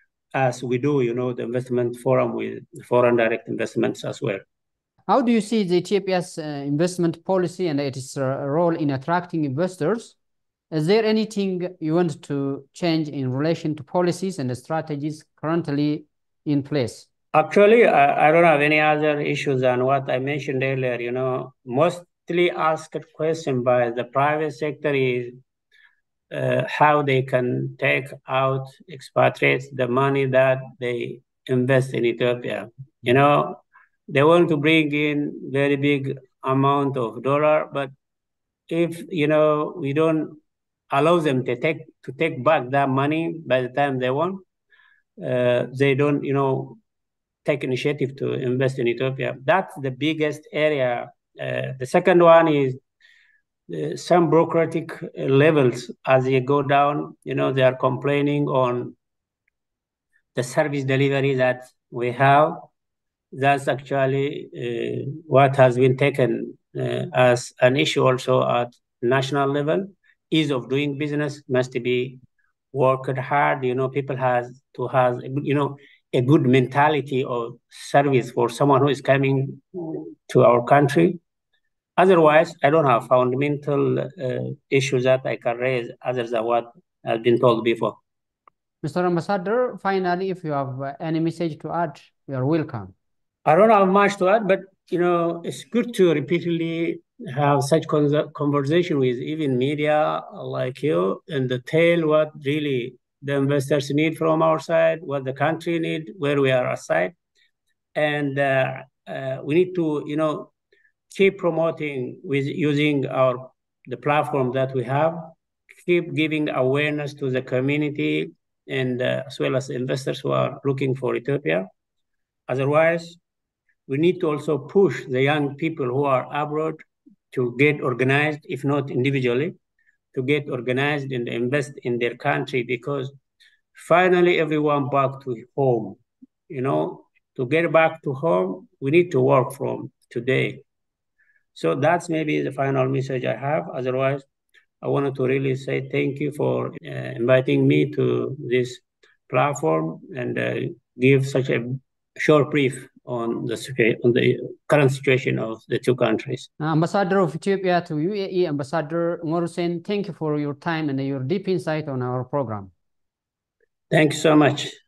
as we do, you know, the investment forum with foreign direct investments as well. How do you see the Ethiopia's uh, investment policy and its uh, role in attracting investors? Is there anything you want to change in relation to policies and strategies currently in place? Actually, I, I don't have any other issues than what I mentioned earlier. You know, mostly asked question by the private sector is uh, how they can take out expatriates the money that they invest in Ethiopia. You know, they want to bring in very big amount of dollar, but if you know we don't allow them to take to take back that money by the time they want, uh, they don't you know take initiative to invest in Ethiopia. That's the biggest area. Uh, the second one is uh, some bureaucratic levels as they go down, you know, they are complaining on the service delivery that we have. That's actually uh, what has been taken uh, as an issue also at national level. Ease of doing business must be worked hard. You know, people has to have, you know, a good mentality of service for someone who is coming to our country Otherwise, I don't have fundamental uh, issues that I can raise other than what has been told before. Mr. Ambassador, finally, if you have any message to add, you are welcome. I don't have much to add, but you know, it's good to repeatedly have such conversation with even media like you and tell what really the investors need from our side, what the country need, where we are aside, and uh, uh, we need to, you know, keep promoting with using our the platform that we have, keep giving awareness to the community and uh, as well as investors who are looking for Ethiopia. Otherwise, we need to also push the young people who are abroad to get organized, if not individually, to get organized and invest in their country because finally everyone back to home. You know, to get back to home, we need to work from today. So that's maybe the final message I have. Otherwise, I wanted to really say thank you for uh, inviting me to this platform and uh, give such a short brief on the on the current situation of the two countries. Uh, Ambassador of Ethiopia to UAE, Ambassador Oumer thank you for your time and your deep insight on our program. Thank you so much.